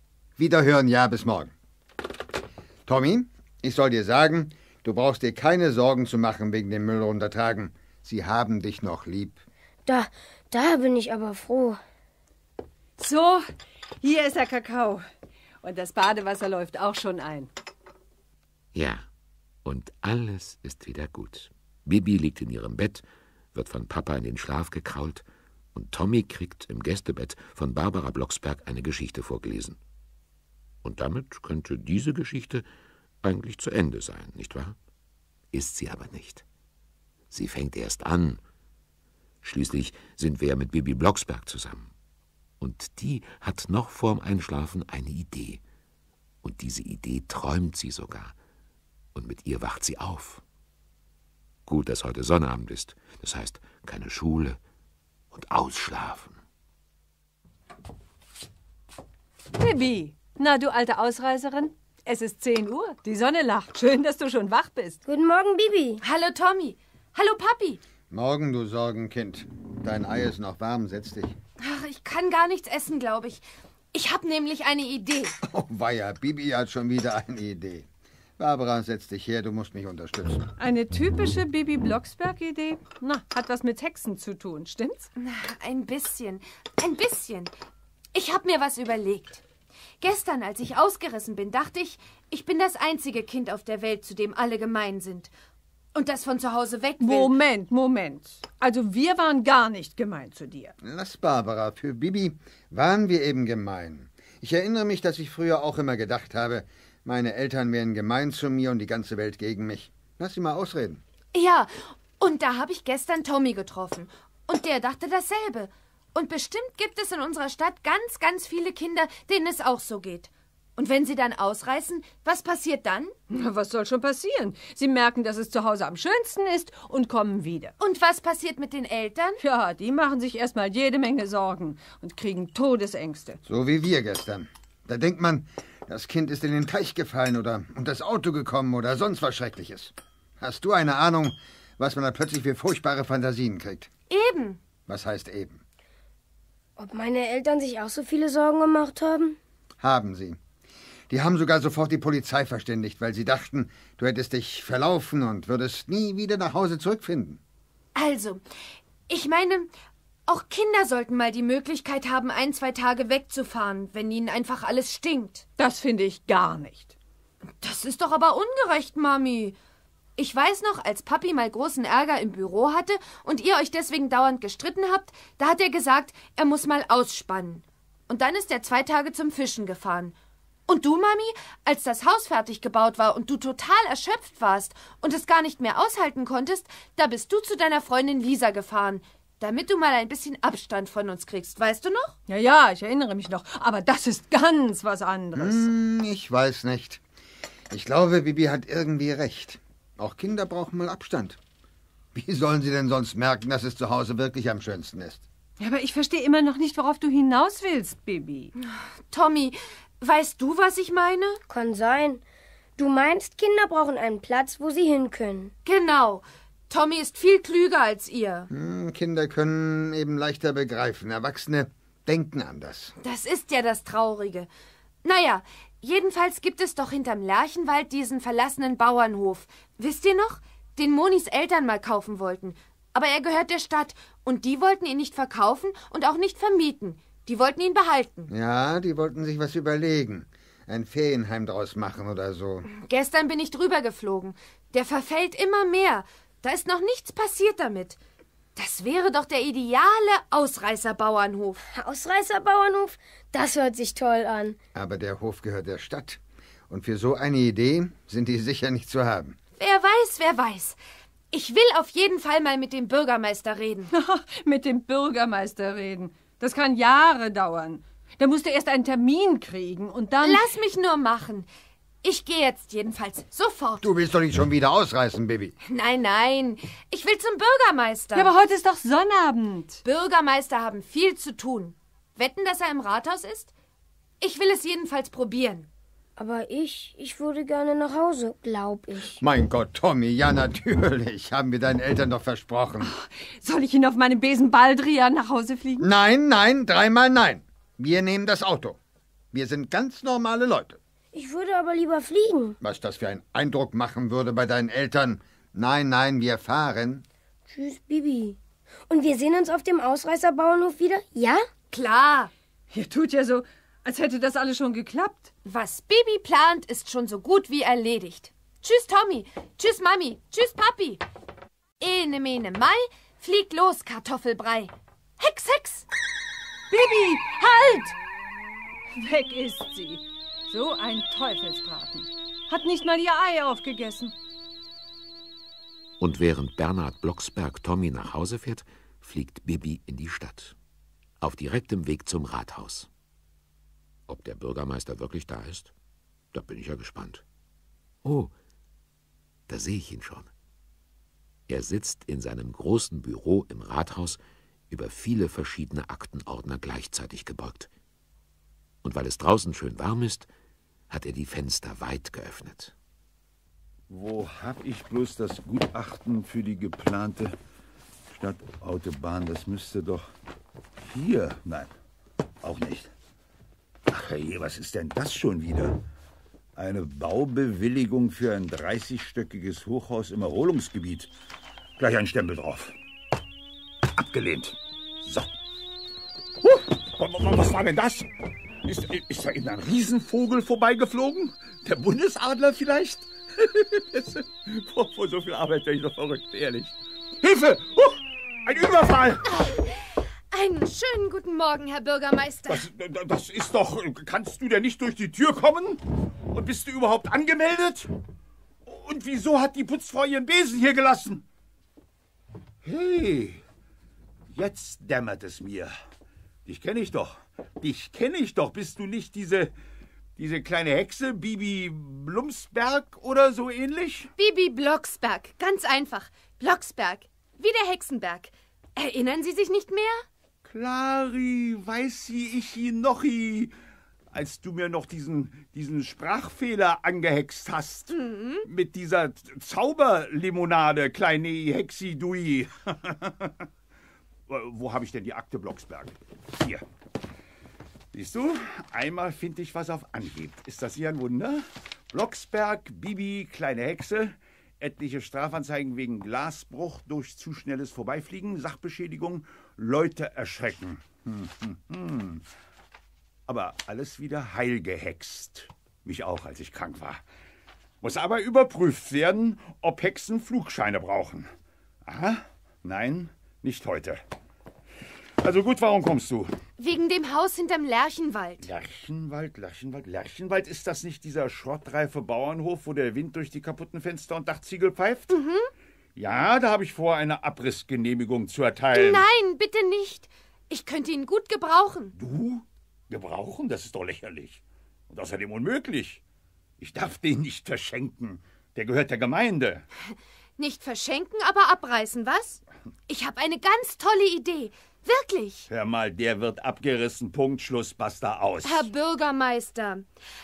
Wiederhören, ja, bis morgen. Tommy, ich soll dir sagen, du brauchst dir keine Sorgen zu machen wegen dem Müll runtertragen. Sie haben dich noch lieb. Da, da bin ich aber froh. So, hier ist der Kakao. Und das Badewasser läuft auch schon ein. Ja, und alles ist wieder gut. Bibi liegt in ihrem Bett, wird von Papa in den Schlaf gekrault und Tommy kriegt im Gästebett von Barbara Blocksberg eine Geschichte vorgelesen. Und damit könnte diese Geschichte eigentlich zu Ende sein, nicht wahr? Ist sie aber nicht. Sie fängt erst an. Schließlich sind wir ja mit Bibi Blocksberg zusammen. Und die hat noch vorm Einschlafen eine Idee. Und diese Idee träumt sie sogar. Und mit ihr wacht sie auf. Gut, dass heute Sonnabend ist. Das heißt, keine Schule und ausschlafen. Baby, na du alte Ausreißerin, es ist 10 Uhr, die Sonne lacht. Schön, dass du schon wach bist. Guten Morgen, Bibi. Hallo Tommy. Hallo Papi. Morgen, du Sorgenkind. Dein Ei ist noch warm, setz dich. Ach, ich kann gar nichts essen, glaube ich. Ich habe nämlich eine Idee. Oh, weia, Bibi hat schon wieder eine Idee. Barbara, setz dich her, du musst mich unterstützen. Eine typische Bibi Blocksberg-Idee? Na, hat was mit Hexen zu tun, stimmt's? Na, Ein bisschen. Ein bisschen. Ich habe mir was überlegt. Gestern, als ich ausgerissen bin, dachte ich, ich bin das einzige Kind auf der Welt, zu dem alle gemein sind. Und das von zu Hause weg will. Moment, Moment. Also wir waren gar nicht gemein zu dir. Lass Barbara, für Bibi waren wir eben gemein. Ich erinnere mich, dass ich früher auch immer gedacht habe, meine Eltern wären gemein zu mir und die ganze Welt gegen mich. Lass sie mal ausreden. Ja, und da habe ich gestern Tommy getroffen. Und der dachte dasselbe. Und bestimmt gibt es in unserer Stadt ganz, ganz viele Kinder, denen es auch so geht. Und wenn sie dann ausreißen, was passiert dann? Na, was soll schon passieren? Sie merken, dass es zu Hause am schönsten ist und kommen wieder. Und was passiert mit den Eltern? Ja, die machen sich erstmal jede Menge Sorgen und kriegen Todesängste. So wie wir gestern. Da denkt man, das Kind ist in den Teich gefallen oder unter das Auto gekommen oder sonst was Schreckliches. Hast du eine Ahnung, was man da plötzlich für furchtbare Fantasien kriegt? Eben. Was heißt eben? Ob meine Eltern sich auch so viele Sorgen gemacht haben? Haben sie. Die haben sogar sofort die Polizei verständigt, weil sie dachten, du hättest dich verlaufen und würdest nie wieder nach Hause zurückfinden. Also, ich meine, auch Kinder sollten mal die Möglichkeit haben, ein, zwei Tage wegzufahren, wenn ihnen einfach alles stinkt. Das finde ich gar nicht. Das ist doch aber ungerecht, Mami. Ich weiß noch, als Papi mal großen Ärger im Büro hatte und ihr euch deswegen dauernd gestritten habt, da hat er gesagt, er muss mal ausspannen. Und dann ist er zwei Tage zum Fischen gefahren. Und du, Mami, als das Haus fertig gebaut war und du total erschöpft warst und es gar nicht mehr aushalten konntest, da bist du zu deiner Freundin Lisa gefahren, damit du mal ein bisschen Abstand von uns kriegst, weißt du noch? Ja, ja, ich erinnere mich noch. Aber das ist ganz was anderes. Hm, ich weiß nicht. Ich glaube, Bibi hat irgendwie recht. Auch Kinder brauchen mal Abstand. Wie sollen sie denn sonst merken, dass es zu Hause wirklich am schönsten ist? Ja, aber ich verstehe immer noch nicht, worauf du hinaus willst, Bibi. Tommy, weißt du, was ich meine? Kann sein. Du meinst, Kinder brauchen einen Platz, wo sie hin können. Genau. Tommy ist viel klüger als ihr. Hm, Kinder können eben leichter begreifen. Erwachsene denken anders. Das ist ja das Traurige. Naja, jedenfalls gibt es doch hinterm Lerchenwald diesen verlassenen Bauernhof. Wisst ihr noch? Den Monis Eltern mal kaufen wollten. Aber er gehört der Stadt und die wollten ihn nicht verkaufen und auch nicht vermieten. Die wollten ihn behalten. Ja, die wollten sich was überlegen. Ein Ferienheim draus machen oder so. Gestern bin ich drüber geflogen. Der verfällt immer mehr. Da ist noch nichts passiert damit. Das wäre doch der ideale Ausreißerbauernhof. Ausreißerbauernhof? Das hört sich toll an. Aber der Hof gehört der Stadt. Und für so eine Idee sind die sicher nicht zu haben. Wer weiß, wer weiß. Ich will auf jeden Fall mal mit dem Bürgermeister reden. Mit dem Bürgermeister reden. Das kann Jahre dauern. Da musst du erst einen Termin kriegen und dann. Lass mich nur machen. Ich gehe jetzt jedenfalls sofort. Du willst doch nicht schon wieder ausreißen, Baby. Nein, nein. Ich will zum Bürgermeister. Ja, aber heute ist doch Sonnabend. Bürgermeister haben viel zu tun. Wetten, dass er im Rathaus ist? Ich will es jedenfalls probieren. Aber ich, ich würde gerne nach Hause, glaub ich. Mein Gott, Tommy, ja natürlich. Haben wir deinen Eltern doch versprochen. Soll ich ihn auf meinem Besen Baldrian nach Hause fliegen? Nein, nein, dreimal nein. Wir nehmen das Auto. Wir sind ganz normale Leute. Ich würde aber lieber fliegen. Was das für einen Eindruck machen würde bei deinen Eltern. Nein, nein, wir fahren. Tschüss, Bibi. Und wir sehen uns auf dem Ausreißerbauernhof wieder, ja? Klar. Ihr tut ja so, als hätte das alles schon geklappt. Was Bibi plant, ist schon so gut wie erledigt. Tschüss, Tommy. Tschüss, Mami. Tschüss, Papi. Ene, mene, mai. Flieg los, Kartoffelbrei. Hex, Hex. Bibi, halt! Weg ist sie. So ein Teufelsbraten. Hat nicht mal ihr Ei aufgegessen. Und während Bernhard Blocksberg Tommy nach Hause fährt, fliegt Bibi in die Stadt. Auf direktem Weg zum Rathaus. Ob der Bürgermeister wirklich da ist? Da bin ich ja gespannt. Oh, da sehe ich ihn schon. Er sitzt in seinem großen Büro im Rathaus über viele verschiedene Aktenordner gleichzeitig gebeugt. Und weil es draußen schön warm ist, hat er die Fenster weit geöffnet. Wo hab ich bloß das Gutachten für die geplante Stadtautobahn? Das müsste doch hier. Nein, auch nicht. Ach je, was ist denn das schon wieder? Eine Baubewilligung für ein 30-stöckiges Hochhaus im Erholungsgebiet. Gleich ein Stempel drauf. Abgelehnt. So. Huh, was war denn das? Ist, ist da eben ein Riesenvogel vorbeigeflogen? Der Bundesadler vielleicht? vor, vor, so viel Arbeit wäre ich doch verrückt, ehrlich. Hilfe! Huh, ein Überfall! Einen schönen guten Morgen, Herr Bürgermeister. Das, das ist doch. Kannst du denn nicht durch die Tür kommen? Und bist du überhaupt angemeldet? Und wieso hat die Putzfrau ihren Besen hier gelassen? Hey, jetzt dämmert es mir. Dich kenne ich doch. Dich kenne ich doch. Bist du nicht diese. diese kleine Hexe, Bibi Blumsberg oder so ähnlich? Bibi Blocksberg. Ganz einfach. Blocksberg. Wie der Hexenberg. Erinnern Sie sich nicht mehr? Clari, weiß sie ich ihn nochi, als du mir noch diesen, diesen Sprachfehler angehext hast. Mhm. Mit dieser Zauberlimonade, kleine Hexidui. Wo habe ich denn die Akte Blocksberg? Hier. Siehst du, einmal finde ich was auf Anhieb. Ist das hier ein Wunder? Blocksberg, Bibi, kleine Hexe, etliche Strafanzeigen wegen Glasbruch durch zu schnelles Vorbeifliegen, Sachbeschädigung, Leute erschrecken. Hm, hm, hm. Aber alles wieder heil gehext. Mich auch, als ich krank war. Muss aber überprüft werden, ob Hexen Flugscheine brauchen. Aha, nein, nicht heute. Also gut, warum kommst du? Wegen dem Haus hinterm Lerchenwald. Lerchenwald, Lerchenwald, Lerchenwald, ist das nicht dieser schrottreife Bauernhof, wo der Wind durch die kaputten Fenster und Dachziegel pfeift? Mhm. Ja, da habe ich vor, eine Abrissgenehmigung zu erteilen. Nein, bitte nicht. Ich könnte ihn gut gebrauchen. Du? Gebrauchen? Das ist doch lächerlich. Und außerdem unmöglich. Ich darf den nicht verschenken. Der gehört der Gemeinde. Nicht verschenken, aber abreißen, was? Ich habe eine ganz tolle Idee. Wirklich. Hör mal, der wird abgerissen. Punkt, Schluss, basta aus. Herr Bürgermeister,